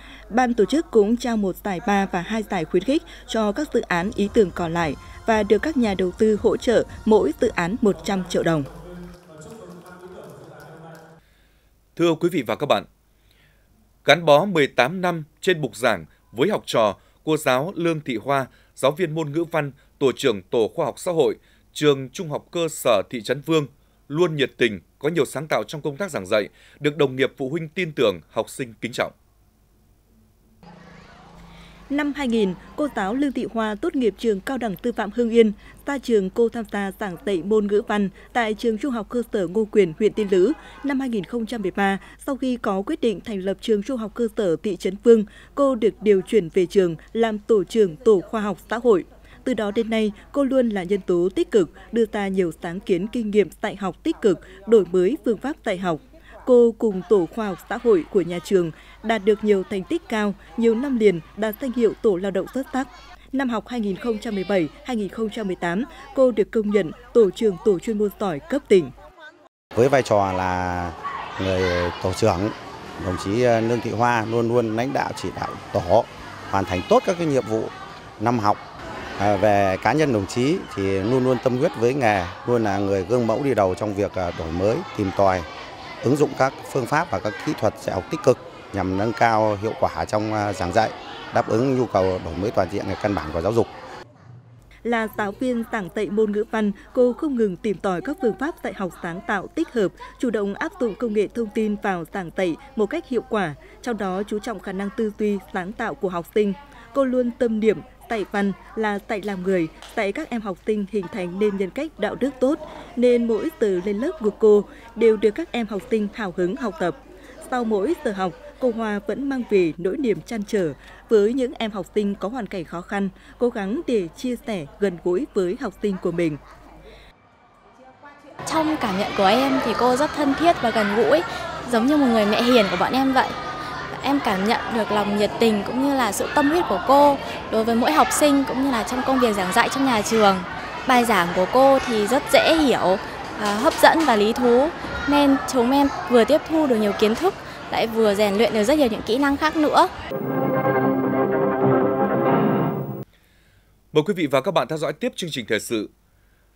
Ban tổ chức cũng trao một giải ba và hai giải khuyến khích cho các dự án ý tưởng còn lại và được các nhà đầu tư hỗ trợ mỗi dự án 100 triệu đồng. Thưa quý vị và các bạn, gắn bó 18 năm trên bục giảng với học trò, cô giáo Lương Thị Hoa, giáo viên môn ngữ văn, tổ trưởng Tổ khoa học xã hội, trường Trung học cơ sở thị trấn Vương, luôn nhiệt tình, có nhiều sáng tạo trong công tác giảng dạy, được đồng nghiệp phụ huynh tin tưởng, học sinh kính trọng. Năm 2000, cô giáo Lương Thị Hoa tốt nghiệp trường Cao đẳng Tư phạm Hưng Yên. Ra trường, cô tham gia giảng dạy môn ngữ văn tại trường Trung học cơ sở Ngô Quyền, huyện Tiên Lữ. Năm 2013, sau khi có quyết định thành lập trường Trung học cơ sở thị trấn Vương, cô được điều chuyển về trường làm tổ trưởng Tổ khoa học xã hội. Từ đó đến nay, cô luôn là nhân tố tích cực, đưa ra nhiều sáng kiến kinh nghiệm dạy học tích cực, đổi mới phương pháp dạy học, cô cùng tổ khoa học xã hội của nhà trường đạt được nhiều thành tích cao, nhiều năm liền đạt danh hiệu tổ lao động xuất sắc. Năm học 2017-2018, cô được công nhận tổ trưởng tổ chuyên môn giỏi cấp tỉnh. Với vai trò là người tổ trưởng, đồng chí ờ, Lương Thị Hoa luôn luôn lãnh đạo chỉ đạo tổ hoàn thành tốt các cái nhiệm vụ năm học. À, về cá nhân đồng chí thì luôn luôn tâm huyết với nghề, luôn là người gương mẫu đi đầu trong việc ờ, đổi mới, tìm tòi, ứng dụng các phương pháp và các kỹ thuật dạy học tích cực nhằm nâng cao hiệu quả trong à, giảng dạy, đáp ứng nhu cầu đổi mới toàn diện về căn bản của giáo dục. Là giáo viên giảng dạy môn ngữ văn, cô không ngừng tìm tòi các phương pháp dạy học sáng tạo tích hợp, chủ động áp dụng công nghệ thông tin vào giảng dạy một cách hiệu quả, trong đó chú trọng khả năng tư duy sáng tạo của học sinh. Cô luôn tâm niệm tại văn là tại làm người, tại các em học sinh hình thành nên nhân cách đạo đức tốt, nên mỗi từ lên lớp của cô đều được các em học sinh hào hứng học tập. Sau mỗi giờ học, cô Hoa vẫn mang về nỗi niềm chăn trở với những em học sinh có hoàn cảnh khó khăn, cố gắng để chia sẻ gần gũi với học sinh của mình. Trong cảm nhận của em thì cô rất thân thiết và gần gũi, giống như một người mẹ hiền của bọn em vậy em cảm nhận được lòng nhiệt tình cũng như là sự tâm huyết của cô đối với mỗi học sinh cũng như là trong công việc giảng dạy trong nhà trường. Bài giảng của cô thì rất dễ hiểu, à, hấp dẫn và lý thú nên chúng em vừa tiếp thu được nhiều kiến thức lại vừa rèn luyện được rất nhiều những kỹ năng khác nữa. Mời quý vị và các bạn theo dõi tiếp chương trình thời sự.